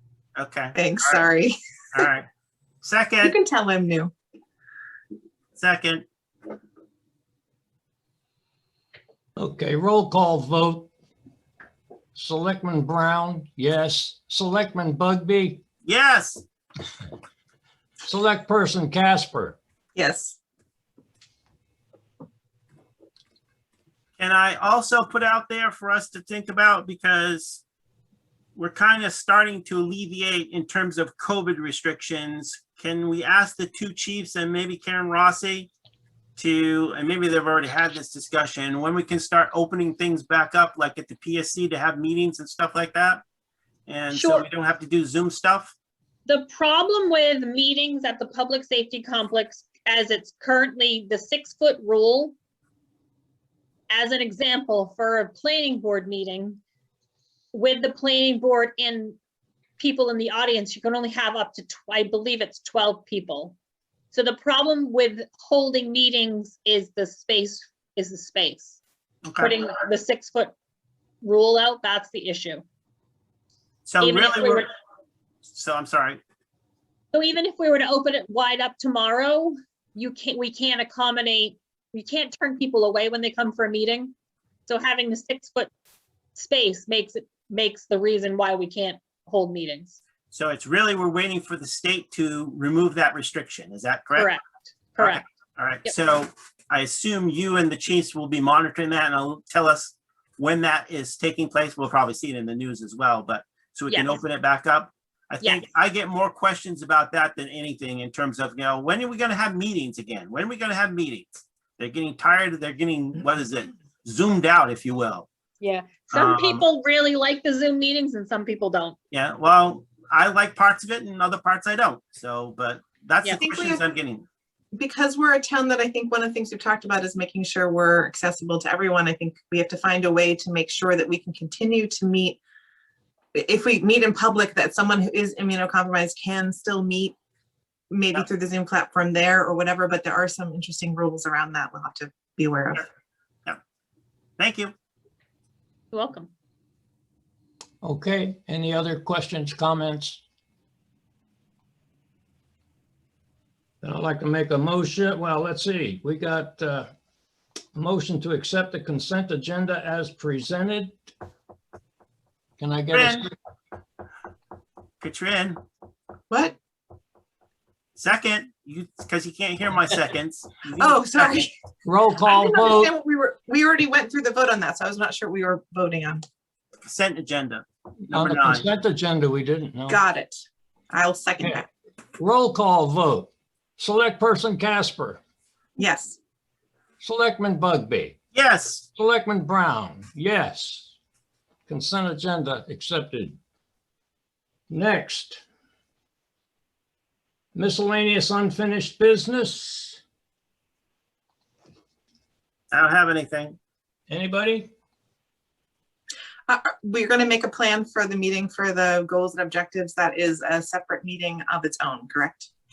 Okay, Thanks, sorry. all right. You Second, can tell I'm new. second, Okay, roll call vote. Selectman Brown, yes. Selectman Bugby, yes, Select Person Casper. Yes, And I also put out there for us to think about because we're kind of starting to alleviate in terms of COVID restrictions. Can we ask the two chiefs and maybe Karen Rossi to, and maybe they've already had this discussion, when we can start opening things back up, like at the PSC to have meetings and stuff like that? And so Sure. we don't have to do Zoom stuff? The problem with meetings at the public safety complex as it's currently the six foot rule. As an example, for a planning board meeting, with the planning board and people in the audience, you can only have up to, tw- I believe it's twelve people. So the problem with holding meetings is the space, is the space. Okay. Putting the six foot rule out, that's the issue. So even if really, we were- we're- so I'm sorry. So even if we were to open it wide up tomorrow, you can't, we can't accommodate, you can't turn people away when they come for a meeting. So having the six foot space makes it, makes the reason why we can't hold meetings. So it's really, we're waiting for the state to remove that restriction. Is that correct? Correct, correct. All right, Yep. so I assume you and the chiefs will be monitoring that and will tell us when that is taking place. We'll probably see it in the news as well, but so we can Yes. open it back up. I think I get more questions about that than anything in terms of, you know, when are we gonna have meetings again? When are we gonna have meetings? They're getting tired, they're getting, what is it, zoomed out, if you will. Yeah, some Um, people really like the Zoom meetings and some people don't. Yeah, well, I like parts of it and other parts I don't, so, but that's Yeah. the I think we questions have- I'm getting. because we're a town that I think one of the things we've talked about is making sure we're accessible to everyone. I think we have to find a way to make sure that we can continue to meet. If we meet in public, that someone who is immunocompromised can still meet, maybe Yeah. through the Zoom platform there or whatever, but there are some interesting rules around that we'll have to be aware of. Thank you. You're Welcome. Okay, any other questions, comments? Then I'd like to make a motion, well, let's see, we got uh, a motion to accept the consent agenda as presented. Can I get a, Katrin, Katrin, What? second, you, because you can't hear my seconds. You need Oh, a sorry. second. roll I call didn't vote? understand what We were, we already went through the vote on that, so I was not sure what we were voting on. Consent agenda, On number the nine. consent agenda, we didn't know. Got it. I'll second Yeah. that. Roll call vote. Select Person Casper, Yes. Selectman Bugby, Yes, Selectman Brown, yes. Consent agenda accepted. Next. Miscellaneous unfinished business. I don't have anything. Anybody? Uh, We're going to make a plan for the meeting for the goals and objectives. That is a separate meeting of its own, correct?